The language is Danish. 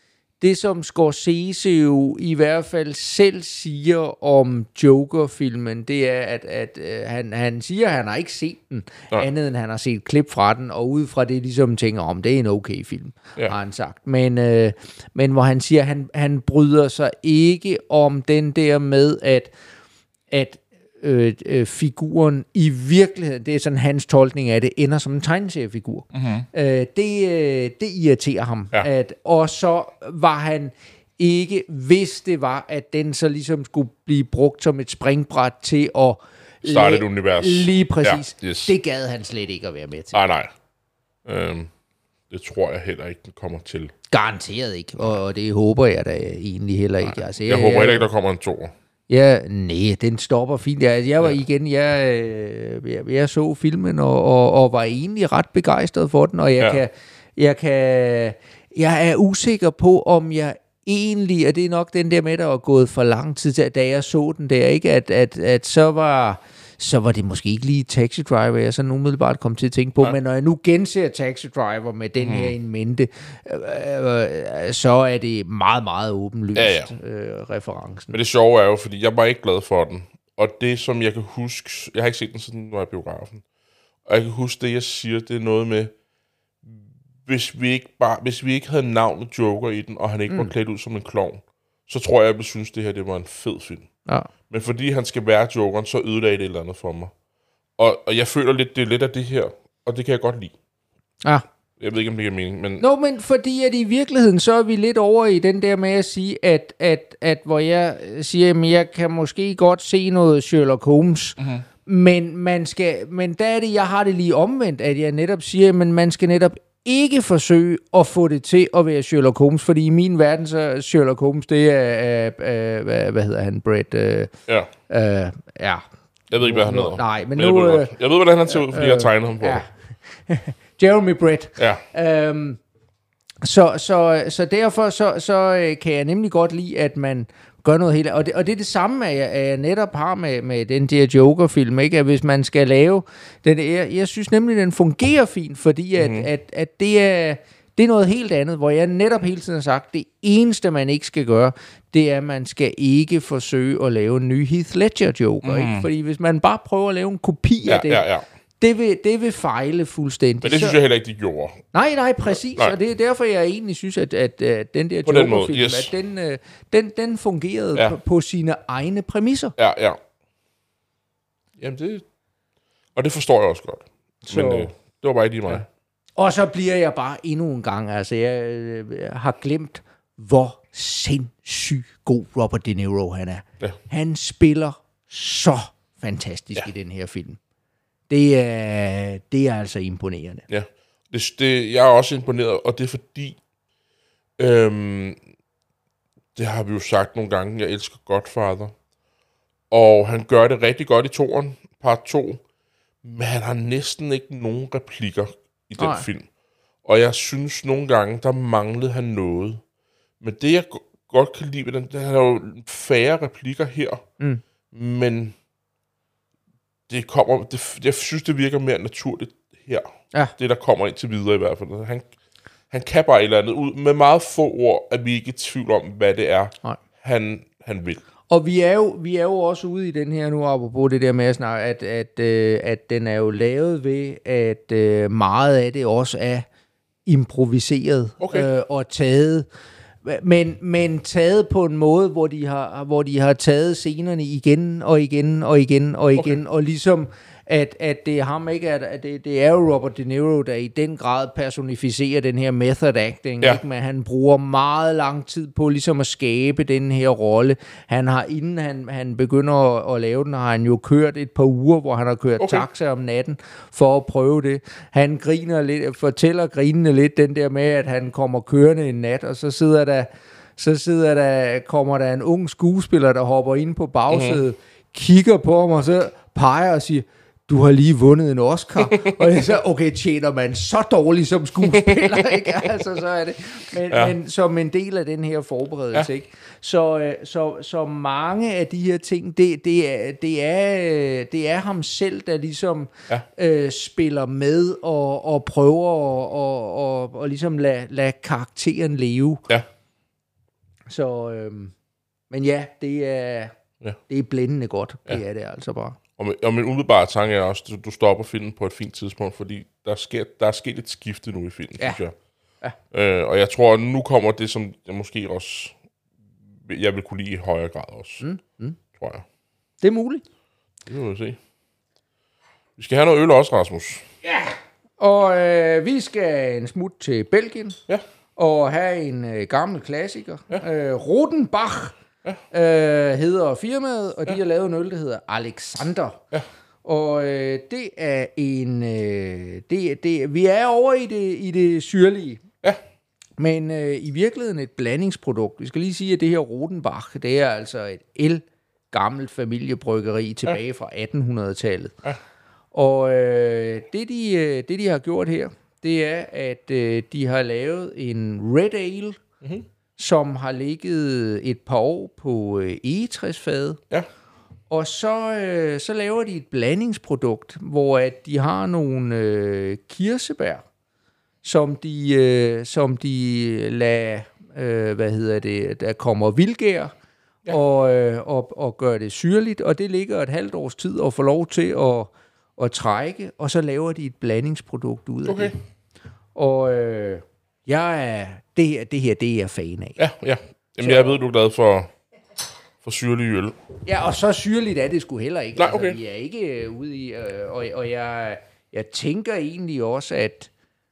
det som Scorsese jo i hvert fald selv siger om Joker-filmen, det er, at, at øh, han, han siger, at han har ikke set den, Nej. andet end han har set klip fra den, og ud fra det ligesom tænker om, det er en okay film, ja. Har han sagt. Men, øh, men hvor han siger, at han, han bryder sig ikke om den der med, at, at øh, øh, figuren i virkeligheden, det er sådan hans tolkning af det, ender som en tegneseriefigur. Mm-hmm. Øh, det, øh, det irriterer ham. Ja. At, og så var han ikke, hvis det var, at den så ligesom skulle blive brugt som et springbræt til at Starte et univers. Lige præcis. Ja, yes. Det gad han slet ikke at være med til. Nej, nej. Øhm, det tror jeg heller ikke, den kommer til. Garanteret ikke, og det håber jeg da egentlig heller ikke. Altså, Jeg håber heller ikke, der kommer en toer. Ja, nej, den stopper fint. Jeg, jeg var ja. igen, jeg, øh, jeg, jeg så filmen og, og, og var egentlig ret begejstret for den, og jeg Ja. kan, jeg kan, jeg er usikker på, om jeg egentlig, og det er nok den der med, der var gået for lang tid til, da jeg så den der, ikke, at, at, at så var så var det måske ikke lige Taxi Driver, jeg sådan umiddelbart kom til at tænke på, ja. men når jeg nu genser Taxi Driver med den her in mente, øh, øh, så er det meget, meget åbenlyst Ja, Øh, referencen. Men det sjove er jo, fordi jeg var ikke glad for den. Og det, som jeg kan huske... Jeg har ikke set den, siden den var i biografen. Og jeg kan huske, det jeg siger, det er noget med... Hvis vi ikke, bare, hvis vi ikke havde navnet Joker i den, og han ikke mm. var klædt ud som en klovn, så tror jeg, jeg ville synes, det her det var en fed film. Ja. Men fordi han skal være Jokeren, så ødelagde det et eller andet for mig. Og, og jeg føler lidt, det er lidt af det her, og det kan jeg godt lide. Ja. Jeg ved ikke, om det giver mening, men... Nå, men fordi at i virkeligheden, så er vi lidt over i den der med at sige, at, at, at hvor jeg siger, at jeg kan måske godt se noget Sherlock Holmes, Mhm. mm-hmm. men, man skal, men der er det, jeg har det lige omvendt, at jeg netop siger, at man skal netop ikke forsøge at få det til at være Sherlock Holmes, fordi i min verden, så er Sherlock Holmes, det er, øh, øh, hvad, hvad hedder han, Brett, øh, Ja. øh, ja, Jeg ved ikke, hvad han hedder. nej, men jeg, nu, ved, øh, jeg ved, hvordan han ser ud, fordi jeg har tegnet ham på. ja. Jeremy Brett. ja. Øhm, så, så, så derfor så, så øh, kan jeg nemlig godt lide, at man gør noget helt... Og det, og det er det samme, at jeg, at jeg netop har med, med den der Joker-film, ikke? At hvis man skal lave... Den, jeg, jeg synes nemlig, den fungerer fint, fordi at, mm. at, at det er... Det er noget helt andet, hvor jeg netop hele tiden har sagt, det eneste, man ikke skal gøre, det er, at man skal ikke forsøge at lave en ny Heath Ledger Joker. Mm. Ikke? Fordi hvis man bare prøver at lave en kopi Ja, af det, ja, ja. Det, vil, det vil fejle fuldstændig. Men det synes jeg heller ikke, de gjorde. Nej, nej, præcis. Nej. Og det er derfor, jeg egentlig synes, at, at, at den der På den måde, Joker-film, yes. at den, øh, den, den fungerede Ja. på, på sine egne præmisser. Ja, ja. Jamen, det... Og det forstår jeg også godt. Så- Men øh, Det var bare ikke lige mig. Og så bliver jeg bare endnu en gang, altså jeg øh, har glemt, hvor sindssygt god Robert De Niro han er. Ja. Han spiller så fantastisk ja. i den her film. Det er, det er altså imponerende. Ja. Det, det, jeg er også imponeret, og det er fordi, øhm, det har vi jo sagt nogle gange, jeg elsker Godfather. Og han gør det rigtig godt i toren, part 2, men han har næsten ikke nogen replikker i den Nej. film. Og jeg synes nogle gange, der manglede han noget. Men det, jeg go- godt kan lide ved den, er, han har jo færre replikker her, Mm. men det kommer, det, jeg synes, det virker mere naturligt her. Ja. Det, der kommer ind til videre i hvert fald. Han, han kan bare et eller andet ud. Med meget få ord er vi ikke i tvivl om, hvad det er, Nej. han, han vil. Og vi er, jo, vi er jo også ude i den her nu, apropos det der med at snakke, at, at, øh, at den er jo lavet ved, at øh, meget af det også er improviseret Okay. øh, og taget men, men taget på en måde, hvor de har, hvor de har taget scenerne igen og igen og igen og igen, okay. og ligesom at, at det er ham ikke, at, at det, det er jo Robert De Niro, der i den grad personificerer den her method acting, Ja. ikke? men han bruger meget lang tid på ligesom at skabe den her rolle. Han har, inden han, han begynder at, at lave den, har han jo kørt et par uger, hvor han har kørt Okay. taxa om natten for at prøve det. Han griner lidt, fortæller grinende lidt den der med, at han kommer kørende en nat, og så sidder der så sidder der, kommer der en ung skuespiller, der hopper ind på bagsædet, mm. kigger på ham, og så peger og siger, du har lige vundet en Oscar. og jeg så, okay, tjener man så dårligt som skuespiller, ikke? Altså, så er det. Men, Ja. ja. men som en del af den her forberedelse, ja. ikke? Så, øh, så, så mange af de her ting, det, det, er, det, er, øh, det er ham selv, der ligesom Ja. øh, spiller med og, og prøver at og, og, og ligesom lade lad karakteren leve. Ja. Så, øhm, men ja, det er, Ja. det er blændende godt. Ja. Det er det altså bare. Og, min- og min umiddelbare tanke er også, at du, stopper filmen på et fint tidspunkt, fordi der, sker, der er sket et skifte nu i filmen, Ja. synes jeg. Ja. Øh, og jeg tror, at nu kommer det, som jeg måske også jeg vil kunne lide i højere grad også. Mm. mm. Tror jeg. Det er muligt. Det vil vi se. Vi skal have noget øl også, Rasmus. Og øh, vi skal en smut til Belgien. Ja. Og have en øh, gammel klassiker. Ja. Øh, Rodenbach ja. øh, hedder firmaet, og de har lavet en øl, der hedder Alexander. Ja. Og øh, det er en... Øh, det, det, vi er over i det, i det syrlige. Ja. Men øh, i virkeligheden et blandingsprodukt. Vi skal lige sige, at det her Rodenbach, det er altså et el gammelt familiebryggeri tilbage ja. fra 1800-tallet. Ja. Og øh, det, de, øh, det, de har gjort her, det er, at øh, de har lavet en Red Ale, mm-hmm. Som har ligget et par år på øh, egetræsfade. Ja. Og så, øh, så laver de et blandingsprodukt, hvor at de har nogle øh, kirsebær, som de, øh, som de lader, øh, hvad hedder det, der kommer vildgær, ja. og, øh, og, og gør det syrligt, og det ligger et halvt års tid og får lov til at, at trække, og så laver de et blandingsprodukt ud af Okay. det. Og øh, jeg er, det, her, det her, det er jeg fan af. Ja, ja. Jamen, jeg ved, du er glad for, for syrlig øl. Ja, og så syrligt er det sgu heller ikke. Nej, okay. Altså, vi er ikke øh, ude i... Øh, og og jeg, jeg tænker egentlig også, at,